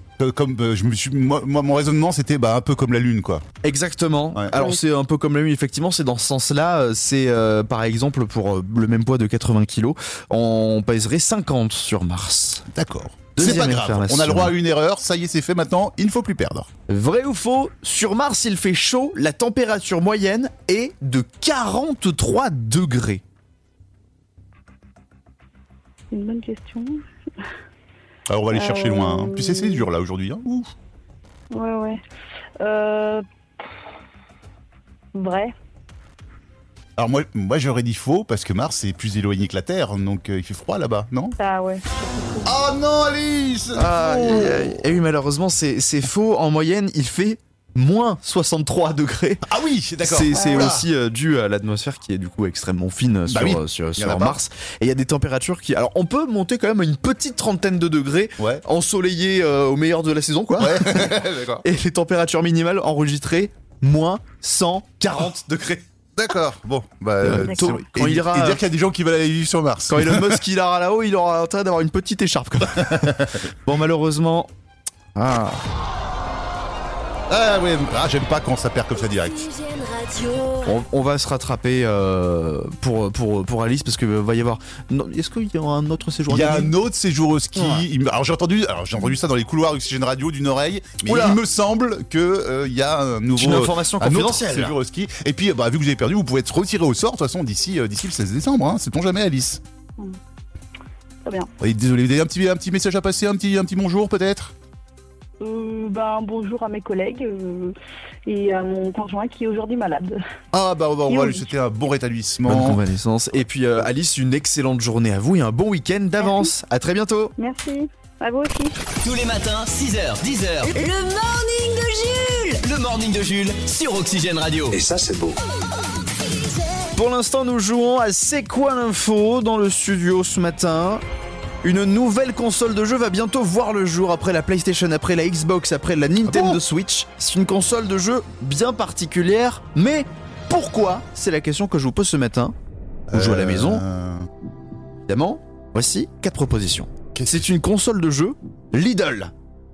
Euh, Comme euh, je me suis, moi, moi, mon raisonnement, c'était bah, un peu comme la lune, quoi. Exactement. Ouais. Alors Oui. c'est un peu comme la nuit, effectivement, c'est dans ce sens-là. euh, C'est euh, par exemple pour euh, le même poids de 80 kg, on pèserait 50 sur Mars. D'accord. C'est Deuxième pas grave. On a le affirmation. droit à une erreur. Ça y est, c'est fait. Maintenant, il ne faut plus perdre. Vrai ou faux Sur Mars, il fait chaud, la température moyenne est de 43 degrés. C'est une bonne question. Alors, on va aller chercher Euh, loin. hein. Puis c'est c'est dur là aujourd'hui. hein. Ouf. Ouais, ouais. Euh... Vrai. Alors moi, moi j'aurais dit faux parce que Mars est plus éloigné que la Terre, donc euh, il fait froid là-bas, non Ah ouais. Oh non, Alice Et oui, malheureusement, c'est c'est faux. En moyenne, il fait moins 63 degrés. Ah oui, d'accord. C'est c'est Ah. aussi euh, dû à l'atmosphère qui est du coup extrêmement fine euh, sur, Bah oui, euh, sur- y sur en a pas. Mars. Et il y a des températures qui... Alors on peut monter quand même à une petite trentaine de degrés, Ouais. ensoleillé euh, au meilleur de la saison quoi. d'accord. Et les températures minimales enregistrées, moins 140 degrés. D'accord. Bon, bah Euh, c'est tôt- vrai. quand et, il ira- et dire qu'il y a des gens qui veulent aller vivre sur Mars. Quand Elon Musk il ira là-haut, il aura intérêt d'avoir une petite écharpe quand même. Bon malheureusement... Ah. Ah ouais, ah, j'aime pas quand ça perd comme ça direct. Oxygène Radio. On, on va se rattraper euh, pour, pour, pour Alice parce que euh, va y avoir... Non, Est-ce qu'il y aura un autre séjour Il y a organisé un autre séjour au ski. Ouais. Il me- Alors j'ai entendu, alors j'ai entendu ça dans les couloirs d'Oxygène Radio d'une oreille, mais Oula. il me semble que euh, il y a un nouveau Une information un autre confidentielle. séjour au ski. Et puis bah, vu que vous avez perdu, vous pouvez être retiré au sort de toute façon d'ici euh, d'ici le 16 décembre. Hein. Sait-on jamais, Alice Mm. Très bien. Oui, Désolé, vous avez un petit un petit message à passer, un petit un petit bonjour peut-être. Euh, ben, bonjour à mes collègues euh, et à mon conjoint qui est aujourd'hui malade. Ah bah, bah, on va Oui. lui souhaiter un bon Bonne rétablissement. convalescence. Et puis euh, Alice, une excellente journée à vous et un bon week-end d'avance. À très bientôt. Merci. À vous aussi. Tous les matins, 6h, 10h, Le morning de Jules. le morning de Jules sur Oxygène Radio. Et ça, c'est beau. Pour l'instant, nous jouons à C'est quoi l'info dans le studio ce matin. Une nouvelle console de jeu va bientôt voir le jour après la PlayStation, après la Xbox, après la Nintendo bon Switch. C'est une console de jeu bien particulière, mais Pourquoi C'est la question que je vous pose ce matin. Vous jouez à la Euh. maison. Évidemment, voici quatre propositions. C'est une console de jeu Lidl,